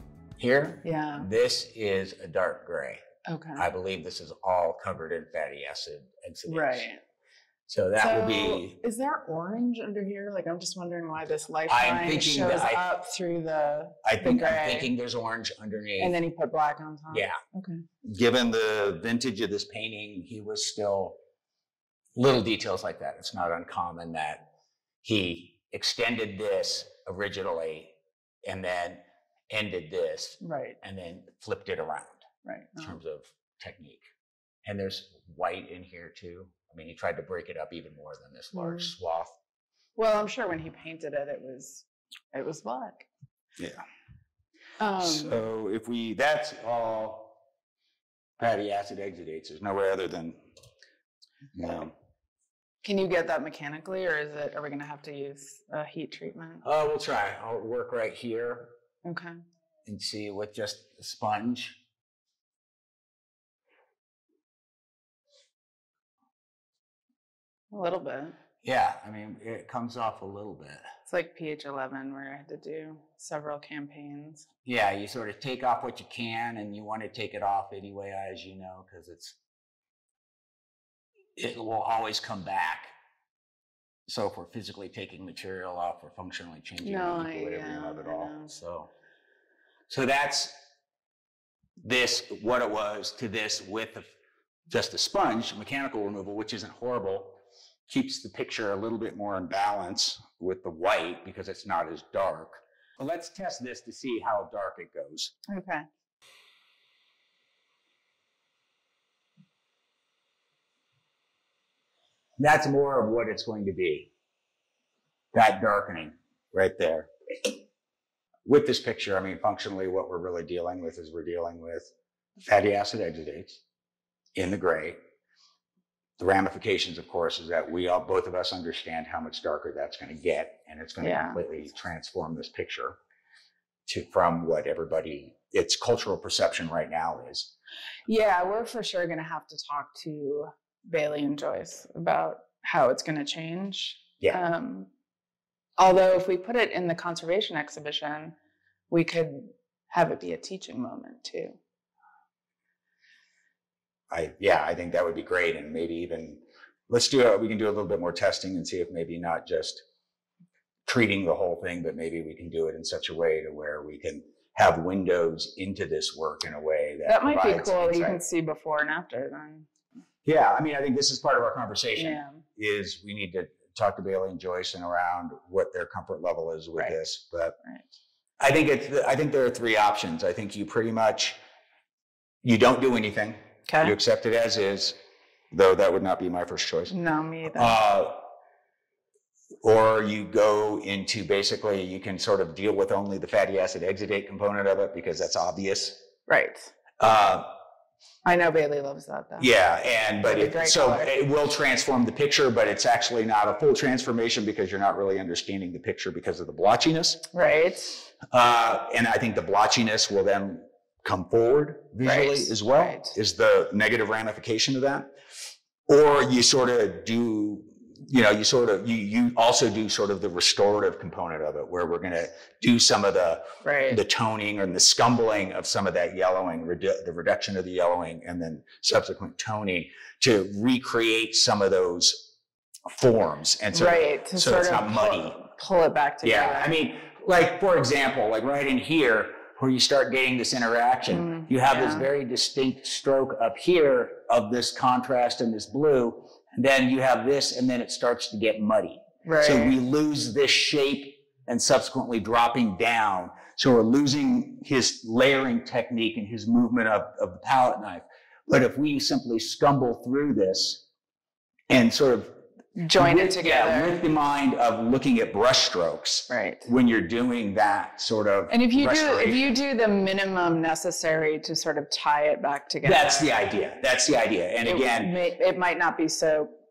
Here, Yeah. this is a dark gray. Okay. I believe this is all covered in fatty acid exudates. Right. So that so would be Is there orange under here? Like, I'm just wondering why this lifeline shows I- up through the, I think gray. I'm thinking there's orange underneath. and then he put black on top. yeah. Okay. Given the vintage of this painting, he was still little details like that. It's not uncommon that he extended this originally and then ended this Right. and then flipped it around Right. in Oh. terms of technique. And there's white in here too. I mean, he tried to break it up even more than this large Mm. swath. Well, I'm sure when he painted it, it was it was black. Yeah. Um, so if we, that's all fatty acid exudates. There's no way other than, you know, can you get that mechanically, or is it? Are we going to have to use a heat treatment? Oh, we'll try. I'll work right here Okay. and see with just a sponge. A little bit. Yeah, I mean, it comes off a little bit. It's like pH 11, where I had to do several campaigns. Yeah, you sort of take off what you can, and you want to take it off anyway, as you know, because it's it will always come back. So if we're physically taking material off, we're functionally changing No, it, I- equal whatever yeah, of it all. So, so that's this what it was to this with the, just a sponge mechanical removal, which isn't horrible. Keeps the picture a little bit more in balance with the white because it's not as dark. But let's test this to see how dark it goes. Okay. That's more of what it's going to be. That darkening right there. With this picture, I mean, functionally, what we're really dealing with is we're dealing with fatty acid exudates in the gray. The ramifications, of course, is that we all, both of us understand how much darker that's going to get, and it's going to Yeah. completely transform this picture to from what everybody its cultural perception right now is. Yeah, we're for sure going to have to talk to Bailey and Joyce about how it's going to change. Yeah. Um, although, if we put it in the conservation exhibition, we could have it be a teaching moment too. I yeah, I think that would be great, and maybe even let's do it. We can do a little bit more testing and see if maybe not just treating the whole thing, but maybe we can do it in such a way to where we can have windows into this work in a way that That might be cool. You can see before and after then. Yeah, I mean, I think this is part of our conversation. Yeah. Is we need to talk to Bailey and Joyce and around what their comfort level is with Right. this, but Right. I think it's. I think there are three options. I think you pretty much you don't do anything. Okay. You accept it as is, though that would not be my first choice. No, me either. Uh, or you go into basically, you can sort of deal with only the fatty acid exudate component of it because that's obvious. right. Uh, I know Bailey loves that though. yeah, and but it, so color. it will transform the picture, but it's actually not a full transformation because you're not really understanding the picture because of the blotchiness. Right. Uh, and I think the blotchiness will then come forward visually Right, as well, right. is the negative ramification of that. Or you sort of do, you know, you sort of, you, you also do sort of the restorative component of it, where we're going to do some of the, Right. the toning and the scumbling of some of that yellowing, redu- the reduction of the yellowing, and then subsequent toning to recreate some of those forms. And so, right. To so sort it's of not muddy. Pull, it back together. Yeah, I mean, like for example, like right in here, where you start getting this interaction, Mm, you have this very distinct stroke up here of this contrast and this blue, then you have this, and then it starts to get muddy. right. So we lose this shape and subsequently dropping down. So we're losing his layering technique and his movement of, of the palette knife. But if we simply scumble through this and sort of Join it together. yeah, with the mind of looking at brush strokes right. when you're doing that sort of And if you do, if you do the minimum necessary to sort of tie it back together, that's the idea that's the idea and it again may, it might not be so.